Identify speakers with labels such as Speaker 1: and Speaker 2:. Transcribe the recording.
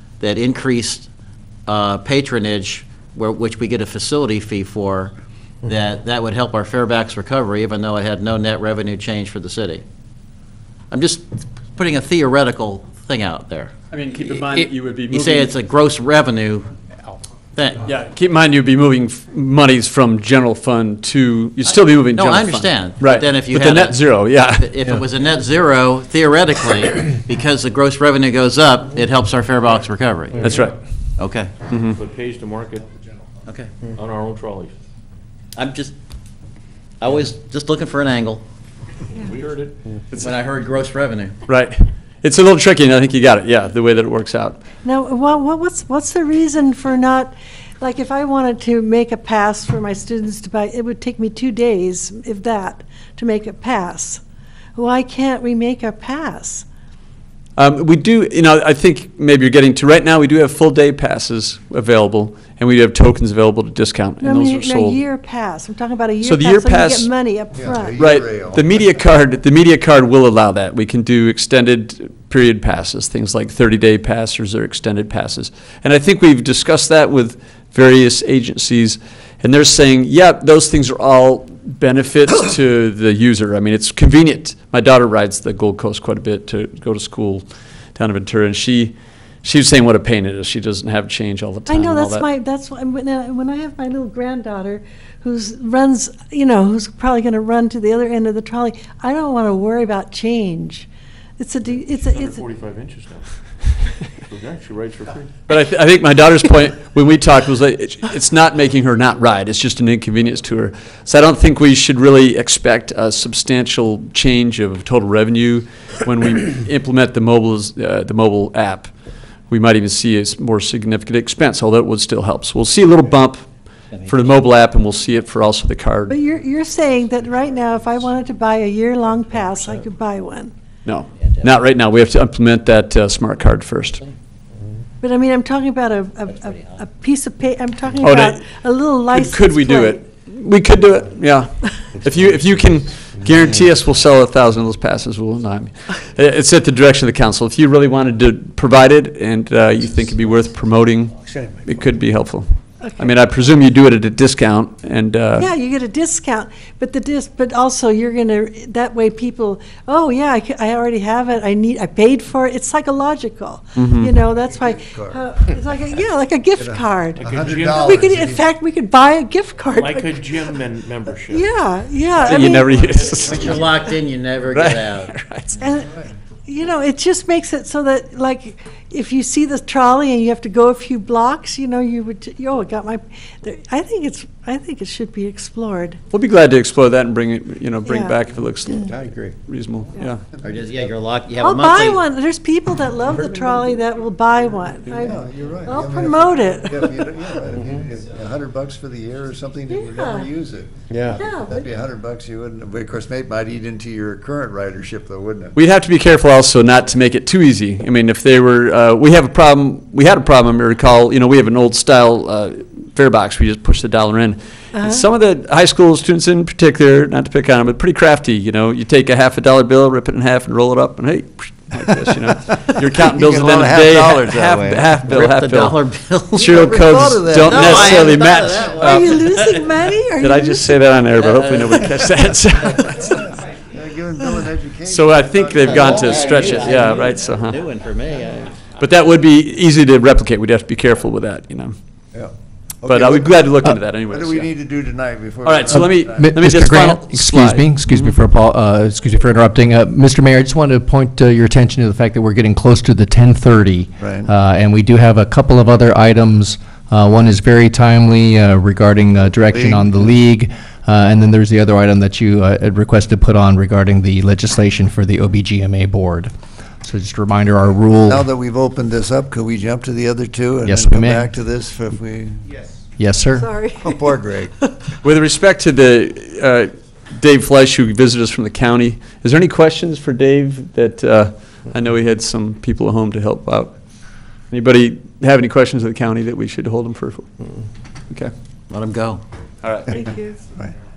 Speaker 1: that increased uh, patronage, where- which we get a facility fee for,
Speaker 2: Mm-hmm.
Speaker 1: that, that would help our Fairfax recovery, even though it had no net revenue change for the city. I'm just putting a theoretical thing out there.
Speaker 2: I mean, keep in mind that you would be moving.
Speaker 1: You say it's a gross revenue thing.
Speaker 2: Yeah, keep in mind you'd be moving f- monies from general fund to, you'd still be moving
Speaker 1: No,
Speaker 2: general
Speaker 1: I
Speaker 2: fund.
Speaker 1: understand. But
Speaker 2: Right.
Speaker 1: then if you
Speaker 2: But the
Speaker 1: had a-
Speaker 2: net zero, yeah.
Speaker 1: If it was a net zero, theoretically, because the gross revenue goes up, it helps our Fairfax recovery.
Speaker 2: That's right. Mm-hmm.
Speaker 1: Okay,
Speaker 3: But pays to market
Speaker 1: okay.
Speaker 3: on our own trolleys.
Speaker 1: I'm just, I was just looking for an angle
Speaker 3: We heard it.
Speaker 1: when I heard gross revenue.
Speaker 2: Right. It's a little tricky, and I think you got it, yeah, the way that it works out.
Speaker 4: Now, what, what's, what's the reason for not, like, if I wanted to make a pass for my students to buy, it would take me two days, if that, to make a pass. Why can't we make a pass?
Speaker 2: Um, we do, you know, I think maybe you're getting to, right now, we do have full-day passes available, and we do have tokens available to discount,
Speaker 4: I
Speaker 2: and those
Speaker 4: mean,
Speaker 2: are sold.
Speaker 4: A year pass, I'm talking about a year pass.
Speaker 2: So the year
Speaker 4: So
Speaker 2: pass-
Speaker 4: you get money up
Speaker 5: Yeah,
Speaker 4: front.
Speaker 5: the year-
Speaker 2: Right. The media card, the media card will allow that. We can do extended period passes, things like 30-day passes or extended passes. And I think we've discussed that with various agencies, and they're saying, yeah, those things are all benefits to the user. I mean, it's convenient. My daughter rides the Gold Coast quite a bit to go to school down in Ventura, and she, she was saying what a pain it is. She doesn't have change all the time
Speaker 4: I know,
Speaker 2: and all
Speaker 4: that's
Speaker 2: that.
Speaker 4: my, that's why, when I, when I have my little granddaughter who's runs, you know, who's probably gonna run to the other end of the trolley, I don't wanna worry about change. It's a, de- it's a,
Speaker 3: Under
Speaker 4: it's a.
Speaker 3: forty-five inches now. Okay, She rides for free.
Speaker 2: But I, th- I think my daughter's point when we talked was that it, it's not making her not ride. It's just an inconvenience to her. So I don't think we should really expect a substantial change of total revenue when we implement the mobile uh, the mobile app. We might even see a s- more significant expense, although it would still help. So we'll see a little bump for the mobile app, and we'll see it for also the card.
Speaker 4: But you're, you're saying that right now, if I wanted to buy a year-long pass, I could buy one.
Speaker 2: No, not right now. We have to implement that uh, smart card first.
Speaker 4: But I mean, I'm talking about a, a- a, a piece of pa, I'm talking
Speaker 2: Oh,
Speaker 4: about
Speaker 2: that-
Speaker 4: a little license
Speaker 2: Could we do
Speaker 4: plate.
Speaker 2: it? We could do it, yeah. If you, if you can guarantee us we'll sell a thousand of those passes, we'll, no, I mean, i- it's at the direction of the council. If you really wanted to provide it and uh, you think it'd be worth promoting, it could be helpful. I
Speaker 4: Okay.
Speaker 2: mean, I presume you do it at a discount and,
Speaker 4: Yeah,
Speaker 2: uh,
Speaker 4: you get a discount, but the dis, but also you're gonna, that way people, oh, yeah, I, ca- I already have it, I need, I paid for it, it's psychological.
Speaker 2: Mm-hmm.
Speaker 4: You know, that's why,
Speaker 5: card.
Speaker 4: uh, it's like, a- yeah, like a gift card.
Speaker 5: A hundred
Speaker 4: We
Speaker 5: dollars.
Speaker 4: could, in fact, we could buy a gift card.
Speaker 3: Like a gym mem- membership.
Speaker 4: Yeah, yeah. I
Speaker 2: that you
Speaker 4: mean-
Speaker 2: never use.
Speaker 1: Once you're locked in, you never get out.
Speaker 4: And, you know, it just makes it so that, like, if you see the trolley and you have to go a few blocks, you know, you would, t- yo, I got my, there- I think it's, I think it should be explored.
Speaker 2: We'll be glad to explore that and bring it, you know, bring it
Speaker 4: Yeah.
Speaker 2: back if it looks
Speaker 5: I agree.
Speaker 2: reasonable, yeah.
Speaker 1: Or just, yeah, you're locked, you have a
Speaker 4: I'll
Speaker 1: monthly.
Speaker 4: buy one. There's people that love the trolley that will buy one.
Speaker 5: Yeah,
Speaker 4: I-
Speaker 5: you're right.
Speaker 4: I'll
Speaker 5: I mean, if-
Speaker 4: promote it.
Speaker 5: Yeah, if you- yeah, if you- if A hundred bucks for the year or something, you would never
Speaker 4: Yeah.
Speaker 5: use it.
Speaker 4: Yeah,
Speaker 5: That'd be a hundred bucks you wouldn't, but of course, that might eat into your current ridership though, wouldn't it?
Speaker 2: We'd have to be careful also not to make it too easy. I mean, if they were, uh, we have a problem, we had a problem, I recall, you know, we have an old style, uh, fare box, we just push the dollar in. And some of the high school students in particular, not to pick on them, but pretty crafty, you know, you take a half a dollar bill, rip it in half and roll it up and hey, like this, you know. You're counting
Speaker 6: You
Speaker 2: bills at
Speaker 6: get a
Speaker 2: the end
Speaker 6: lot
Speaker 2: of
Speaker 6: of
Speaker 2: the day,
Speaker 6: half dollars that
Speaker 2: half,
Speaker 6: way.
Speaker 2: half bill,
Speaker 1: Rip
Speaker 2: half
Speaker 1: the
Speaker 2: bill.
Speaker 1: dollar bill.
Speaker 2: Serial
Speaker 5: never thought of
Speaker 2: codes
Speaker 5: that.
Speaker 2: don't
Speaker 5: No, I
Speaker 1: hadn't
Speaker 2: necessarily
Speaker 1: thought of
Speaker 2: match.
Speaker 1: that one.
Speaker 2: uh,
Speaker 4: Are you losing money? Are
Speaker 2: Did
Speaker 4: you
Speaker 2: I just
Speaker 4: losing-
Speaker 2: say that on air, but hopefully nobody catch that, so.
Speaker 5: Yeah, Giving Bill an education.
Speaker 2: So I think they've gone to stretch it,
Speaker 1: Oh, Yeah.
Speaker 2: yeah, right, so, huh.
Speaker 1: New one for me. I-
Speaker 2: But that would be easy to replicate. We'd have to be careful with that, you know.
Speaker 5: Yeah.
Speaker 2: But
Speaker 5: Okay,
Speaker 2: I would
Speaker 5: what- uh,
Speaker 2: be glad to look into that
Speaker 5: What
Speaker 2: anyways.
Speaker 5: do we
Speaker 2: yeah.
Speaker 5: need to do tonight before?
Speaker 2: All right, so
Speaker 5: we-
Speaker 2: let me-
Speaker 5: Uh,
Speaker 6: Mi-
Speaker 2: Let me just
Speaker 6: Mr. Grant,
Speaker 2: final-
Speaker 6: excuse me,
Speaker 2: slide.
Speaker 6: excuse me for, apo- uh, excuse me for interrupting. Uh, Mr. Mayor, I just wanted to point uh, your attention to the fact that we're getting close to the 10:30.
Speaker 5: Right.
Speaker 6: Uh, And we do have a couple of other items. Uh, One is very timely uh, regarding uh, direction
Speaker 5: League.
Speaker 6: on the league. Uh, And then there's the other item that you uh, had requested put on regarding the legislation for the OBGMA board. So just a reminder, our rule.
Speaker 5: Now that we've opened this up, could we jump to the other two?
Speaker 6: Yes,
Speaker 5: And
Speaker 6: we
Speaker 5: then
Speaker 6: may.
Speaker 5: come back to this if we,
Speaker 6: Yes, sir?
Speaker 4: Sorry.
Speaker 5: oh, poor Greg.
Speaker 2: With respect to the, uh, Dave Fleisch, who visited us from the county, is there any questions for Dave that, uh, I know he had some people at home to help out? Anybody have any questions of the county that we should hold them for? Okay,
Speaker 1: Let him go.
Speaker 2: all right.
Speaker 4: Thank you.